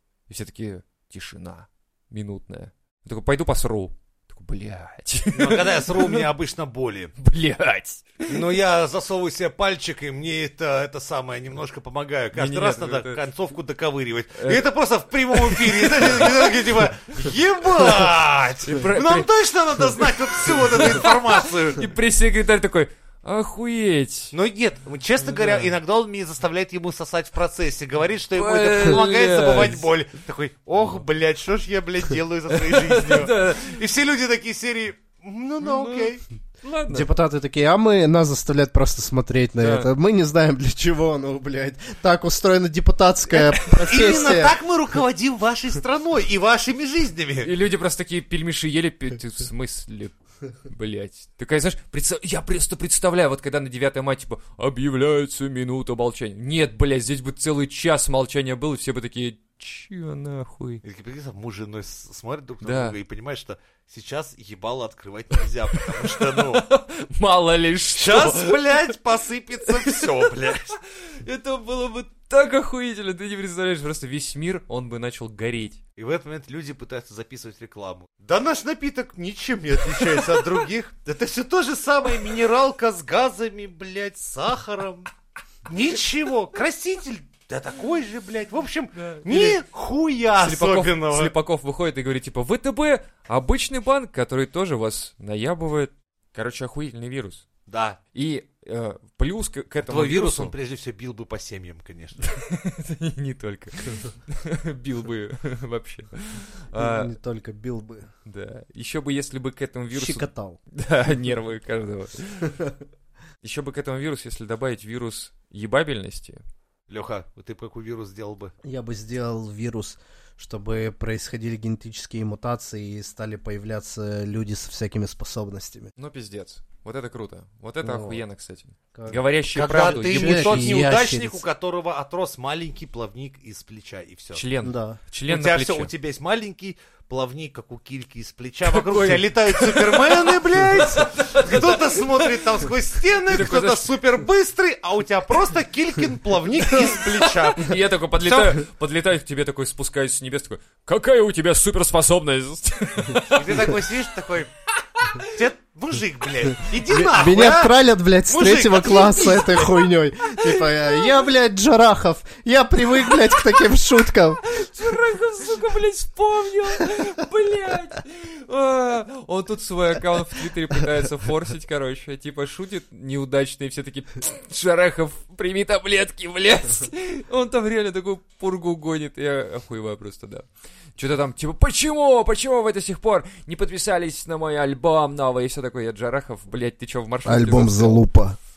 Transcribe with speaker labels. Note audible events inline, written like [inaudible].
Speaker 1: И все такие, тишина минутная. Он такой, пойду посру. Такой, такой, блядь, [laughs]
Speaker 2: Но когда я сру, у меня обычно боли.
Speaker 1: блядь.
Speaker 2: Но я засовываю себе пальчик, и мне это, это самое немножко помогаю. Каждый
Speaker 1: Не-не-не,
Speaker 2: раз
Speaker 1: это-
Speaker 2: надо
Speaker 1: это- Э.
Speaker 2: концовку доковыривать. И это просто в прямом эфире. Знаешь, такие, типа, ебать!
Speaker 1: про-
Speaker 2: Нам точно надо знать вот всю вот эту информацию.
Speaker 1: И пресс-секретарь такой, охуеть. [laughs]
Speaker 2: Но Ну, нет, честно говоря, иногда он меня заставляет ему сосать в процессе. Говорит, что ему это
Speaker 1: Блядь.
Speaker 2: помогает забывать боль. Такой, ох, блядь, что ж я, блядь, делаю за своей жизнью.
Speaker 1: Да,
Speaker 2: И все люди такие серии, ну, ну, окей.
Speaker 1: ладно.
Speaker 3: Депутаты такие, а мы, нас заставляют просто смотреть на
Speaker 1: Да.
Speaker 3: это. Мы не знаем для чего, ну, блядь. Так устроена депутатская профессия.
Speaker 2: Именно так мы руководим вашей страной и вашими жизнями.
Speaker 1: И люди просто такие пельмеши ели, пи- ты в смысле, блядь. Такая, знаешь, предста- я просто представляю, вот когда на 9 мая, типа, объявляется минута молчания. Нет, блядь, здесь бы целый час молчания был, и все бы такие, чё нахуй?
Speaker 2: И такие, прикинь, муж с женой с- смотрят друг на
Speaker 1: Да.
Speaker 2: друга и понимают, что сейчас ебало открывать нельзя, потому что, ну,
Speaker 1: Мало ли что.
Speaker 2: сейчас, блядь, посыпется все, блядь.
Speaker 1: Это было бы так охуительно, ты не представляешь, просто весь мир, он бы начал гореть.
Speaker 2: И в этот момент люди пытаются записывать рекламу. Да наш напиток ничем не отличается от других. Это все то же самое, минералка с газами, блядь, с сахаром. Ничего, краситель, да такой же, блядь. В общем, нихуя
Speaker 1: Слепаков,
Speaker 2: особенного.
Speaker 1: Слепаков выходит и говорит, типа, ВТБ — обычный банк, который тоже вас наябывает. Короче, охуительный вирус.
Speaker 2: Да,
Speaker 1: И э, плюс к, к этому
Speaker 2: твой вирус,
Speaker 1: вирусу...
Speaker 2: он прежде всего бил бы по семьям, конечно.
Speaker 1: [laughs] Не
Speaker 2: [laughs]
Speaker 1: только. Бил бы вообще.
Speaker 3: И
Speaker 1: А,
Speaker 3: Ну,
Speaker 2: Ну,
Speaker 3: Не только бил бы,
Speaker 1: Да. Еще бы, если бы к этому вирусу...
Speaker 3: щекотал.
Speaker 1: [laughs] Да, нервы
Speaker 2: [laughs]
Speaker 1: каждого. Еще бы к этому вирусу, если добавить вирус ебабельности.
Speaker 2: Леха, ты бы какой вирус сделал бы?
Speaker 3: Я бы сделал вирус, чтобы происходили генетические мутации и стали появляться люди со всякими способностями.
Speaker 1: Ну, пиздец. Вот это круто. Вот это
Speaker 3: Вот.
Speaker 1: охуенно, кстати.
Speaker 3: Как-
Speaker 1: Говорящий
Speaker 2: Э, Когда
Speaker 1: правду.
Speaker 2: ты
Speaker 1: ебу-
Speaker 2: не тот
Speaker 3: Ящерица.
Speaker 2: неудачник, у которого отрос маленький плавник из плеча, и все.
Speaker 1: Член.
Speaker 3: Да.
Speaker 1: Член на
Speaker 2: у тебя
Speaker 1: плече.
Speaker 2: все, у тебя есть маленький плавник, как у кильки из плеча. Вокруг
Speaker 1: Какой?
Speaker 2: тебя летают супермены, блядь. Кто-то смотрит там сквозь стены,
Speaker 1: такой,
Speaker 2: кто-то
Speaker 1: знаешь-
Speaker 2: супер быстрый, а у тебя просто килькин плавник из плеча.
Speaker 1: И [laughs] я такой
Speaker 2: [laughs]
Speaker 1: подлетаю, подлетаю к тебе, такой спускаюсь с небес, такой, какая у тебя суперспособность?
Speaker 2: И ты такой сидишь, такой... «Те- Мужик, блядь, иди нахуй,
Speaker 3: Меня
Speaker 2: а!»
Speaker 3: троллят, блядь, с
Speaker 2: Мужик,
Speaker 3: третьего
Speaker 2: отъебись.
Speaker 3: класса этой хуйней. Типа, э, я, блядь, Джарахов. Я привык, блядь, к таким шуткам.
Speaker 1: Чураков, сука, блядь, вспомнил, блядь. А, Он тут свой аккаунт в Твиттере пытается форсить, короче. Типа шутит неудачно, и все таки Шарахов, прими таблетки, блядь. Он там реально такую пургу гонит. Я охуеваю просто, да. Что-то там, типа, почему, почему вы до сих пор не подписались на мой альбом новый? И все такое, я Джарахов, блядь, ты чё в маршрутке? застрял?»
Speaker 3: Залупа.